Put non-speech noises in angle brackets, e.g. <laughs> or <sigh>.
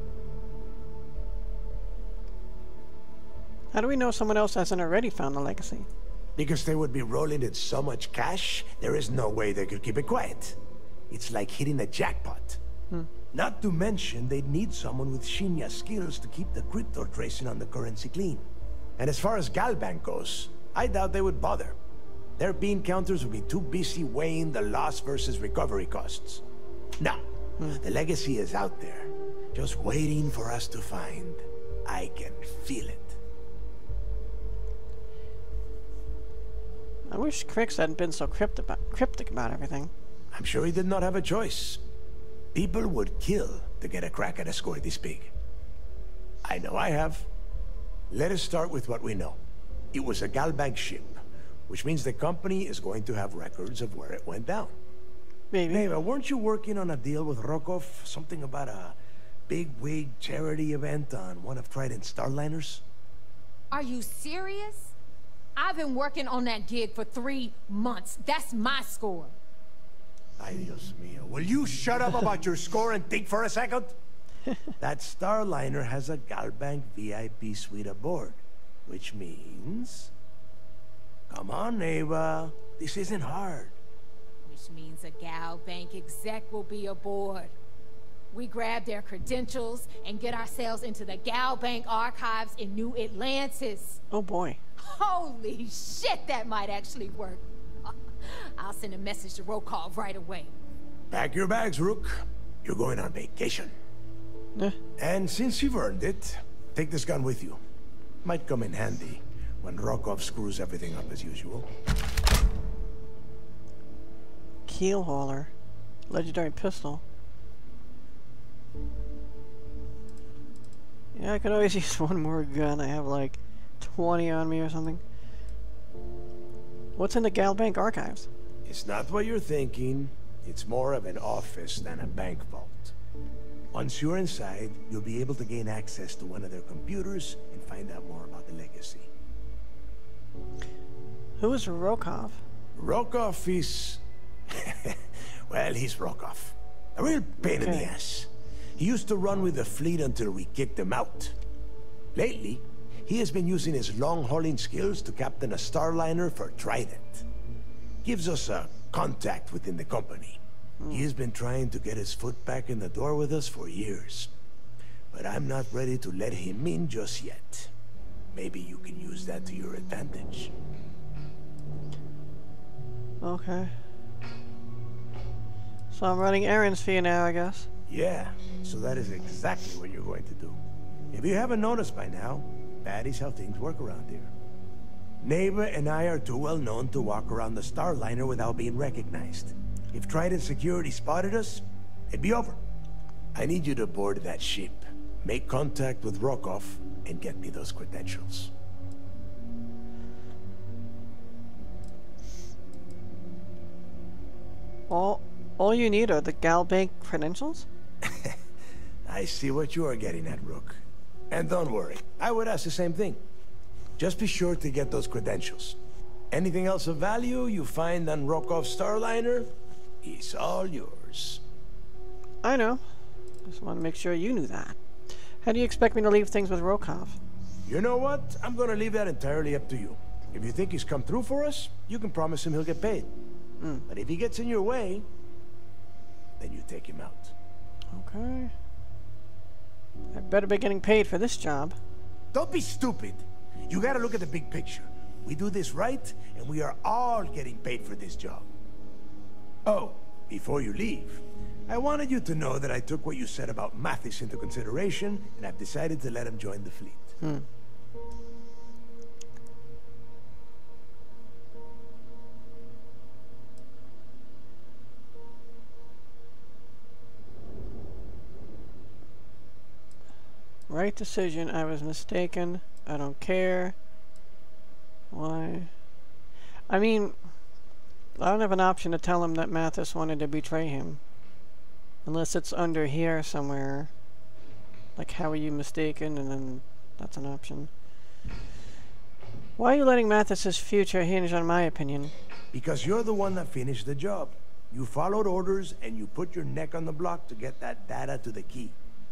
How do we know someone else hasn't already found the legacy? Because they would be rolling in so much cash, there is no way they could keep it quiet. It's like hitting a jackpot. Hmm. Not to mention, they'd need someone with Shinya's skills to keep the crypto tracing on the currency clean. And as far as Galbank goes, I doubt they would bother. Their bean counters would be too busy weighing the loss versus recovery costs. No, hmm. the legacy is out there, just waiting for us to find. I can feel it. I wish Kryx hadn't been so crypt about, cryptic about everything. I'm sure he did not have a choice. People would kill to get a crack at a score this big. I know I have. Let us start with what we know. It was a Galbank ship, which means the company is going to have records of where it went down. Maybe. Naeva, weren't you working on a deal with Rokov? Something about a big wig charity event on one of Trident's starliners? Are you serious? I've been working on that gig for three months. That's my score. Ay, Dios mío. Will you shut up about your score and think for a second? <laughs> that Starliner has a Galbank VIP suite aboard, which means... Come on, Naeva. This isn't hard. Which means a Gal Bank exec will be aboard. We grab their credentials and get ourselves into the Gal Bank archives in New Atlantis. Oh boy. Holy shit, that might actually work. <laughs> I'll send a message to Rokov right away. Pack your bags, Rook. You're going on vacation. Eh, And since you've earned it, take this gun with you. Might come in handy when Rokov screws everything up as usual. keel hauler. Legendary pistol. Yeah, I could always <laughs> use one more gun. I have like 20 on me or something. What's in the Galbank archives? It's not what you're thinking. It's more of an office than a bank vault. Once you're inside, you'll be able to gain access to one of their computers and find out more about the legacy. Who is Rokov? Rokov is... <laughs> well, he's Rokov. A real pain in the ass. He used to run with the fleet until we kicked him out. Lately, he has been using his long-hauling skills to captain a Starliner for Trident. Gives us a contact within the company. He has been trying to get his foot back in the door with us for years. But I'm not ready to let him in just yet. Maybe you can use that to your advantage. Okay. So I'm running errands for you now, I guess. Yeah, so that is exactly what you're going to do. If you haven't noticed by now, that is how things work around here. Naeva and I are too well known to walk around the Starliner without being recognized. If Trident Security spotted us, it'd be over. I need you to board that ship, make contact with Rokov, and get me those credentials. All, all you need are the Galbank credentials? I see what you are getting at, Rook. And don't worry, I would ask the same thing. Just be sure to get those credentials. Anything else of value you find on Rokov's Starliner is all yours. I know. Just want to make sure you knew that. How do you expect me to leave things with Rokov? You know what? I'm gonna leave that entirely up to you. If you think he's come through for us, you can promise him he'll get paid. Hmm. But if he gets in your way, then you take him out. Okay. I better be getting paid for this job. Don't be stupid. You gotta look at the big picture. We do this right, and we are all getting paid for this job. Oh, before you leave, I wanted you to know that I took what you said about Mathis into consideration, and I've decided to let him join the fleet. Hmm. Right decision. I was mistaken. I don't care. Why? I mean, I don't have an option to tell him that Mathis wanted to betray him. Unless it's under here somewhere. Like, how are you mistaken? And then that's an option. Why are you letting Mathis's future hinge on my opinion? Because you're the one that finished the job. You followed orders, and you put your neck on the block to get that data to the key.